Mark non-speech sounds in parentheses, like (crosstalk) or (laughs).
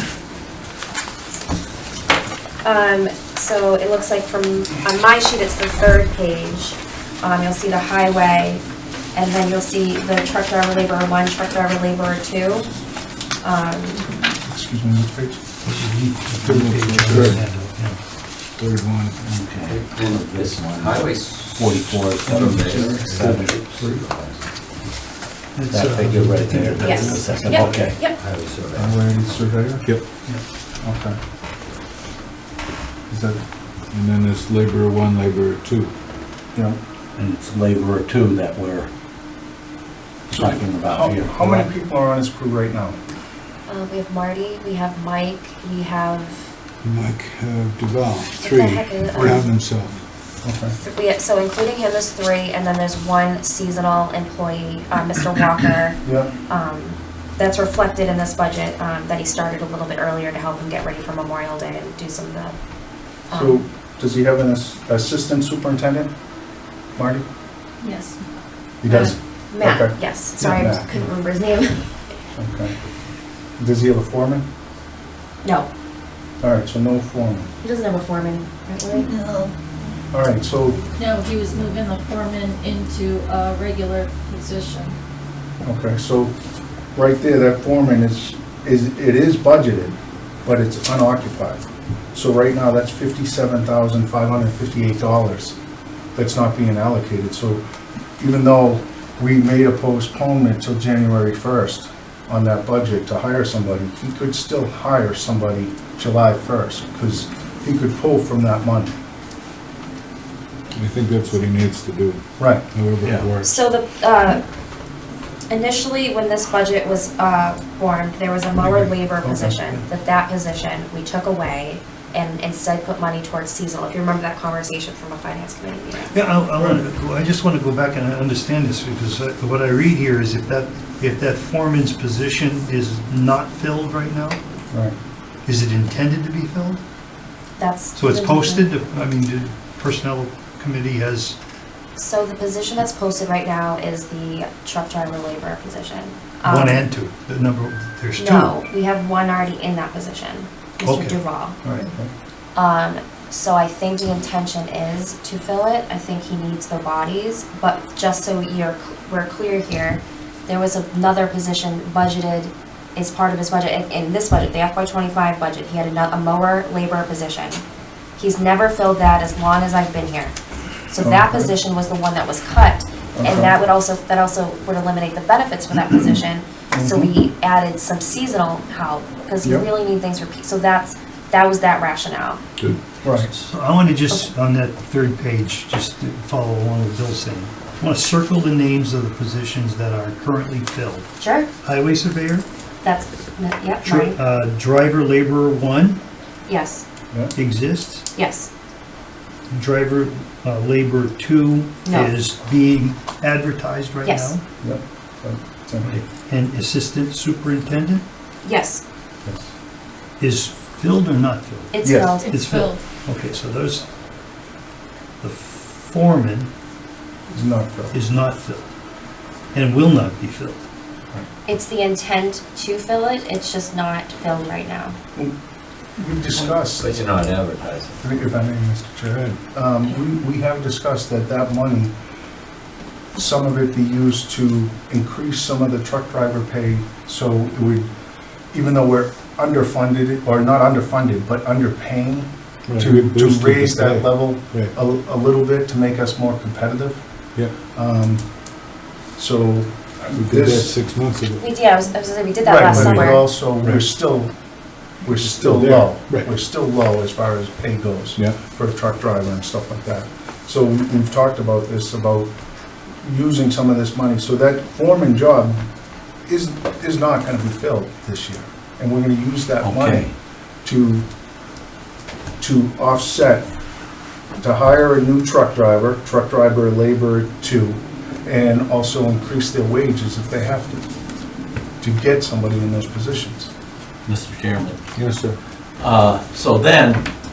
Um, so it looks like from, on my sheet, it's the third page. Um, you'll see the highway, and then you'll see the truck driver laborer one, truck driver laborer two. Um, Excuse me, what page? Third one. This one, Highway highway forty-four, seven, seven. That figure right there, that's the Yes. second, Yep, okay. Yep, Highway survey. Highway surveyor? Yep. Okay. Is that, and then there's laborer one, laborer two. Yeah. And it's laborer two that we're talking about How here. Oh, how many correct? people are on this crew right now? Uh, we have Marty, we have Mike, we have, Mike uh, Duval, the three, heck uh, is- count himself. Okay. th- we have, so including him is three, and then there's one seasonal employee, uh, Mr. Walker. Yeah. Um, that's reflected in this budget, um, that he started a little bit earlier to help him get ready for Memorial Day and do some of the. So um, does he have an ass- assistant superintendent, Marty? Yes. He does? okay. Matt, yes, sorry, I Matt. couldn't remember his name. (laughs) Okay. Does he have a foreman? No, All right, so no foreman. he doesn't have a foreman, right, Lori? No, All right, so, no, he was moving the foreman into a regular position. okay, so right there, that foreman is, is, it is budgeted, but it's unoccupied. So right now, that's fifty-seven thousand, five hundred and fifty-eight dollars that's not being allocated. So even though we made a postponement till January first on that budget to hire somebody, he could still hire somebody July first, because he could pull from that money. I think that's what he needs to do, Right. however it Yeah. works. So the, uh, initially, when this budget was uh, formed, there was a mower labor Okay. position, that that position we took away and instead put money towards seasonal, if you remember that conversation from a finance committee meeting. Yeah, I, I want to, I just want to go back and I understand this, because uh, what I read here is if that, if that foreman's position is not filled right now, Right. is it intended to be filled? That's. So it's the- posted, I mean, the personnel committee has, So the position that's posted right now is the truck driver laborer position. Um, One and two, the number, there's two. No, we have one already in that position, Mr. Okay. Duval. All right. Um, so I think the intention is to fill it, I think he needs the bodies, but just so you're, we're clear here, there was another position budgeted as part of his budget, in, in this budget, the FY twenty-five budget, he had ano- a mower laborer position. He's never filled that as long as I've been here. So that Okay. position was the one that was cut, and that would also, that also would eliminate the benefits for that position. So we added some seasonal help, because you Mm-hmm. Yep. really need things for, pe- so that's, that was that rationale. Good. Right. So I want to just, on that third page, just to follow along with Bill's saying, I want to circle the names of the positions that are currently filled. Sure, Highway surveyor, that's, yep, dri- mine. uh, driver laborer one yes, Yeah. exists. yes, driver uh, labor two No. is being advertised right now? Yes. Yep. That's okay. And assistant superintendent yes, Yes. is filled or not filled? it's Yes. filled, It's filled. Okay, so those, the foreman It's not filled. is not filled and will not be filled. it's the intent to fill it, it's just not filled right now. We discussed, But you're not advertising. I think if I may, Mr. Chair, um, we, we have discussed that that money, some of it be used to increase some of the truck driver pay, so it would, even though we're underfunded, or not underfunded, but underpaying, Right, we to, to boosted the raise pay. that level Right, a, a little bit to make us more competitive. yeah, Um, So we did that this. six months ago. We, yeah, I was, I was gonna say, we did that Right, last but we summer. also, we're Right. still, we're still there, low. right. We're still low as far as pay goes Yeah, for a truck driver and stuff like that. So we- we've talked about this, about using some of this money. So that foreman job is, is not gonna be filled this year. And we're gonna use that money Okay, to, to offset, to hire a new truck driver, truck driver labor two, and also increase their wages if they have to, to get somebody in those positions. Mr. Chairman. yes, sir. Uh, So then,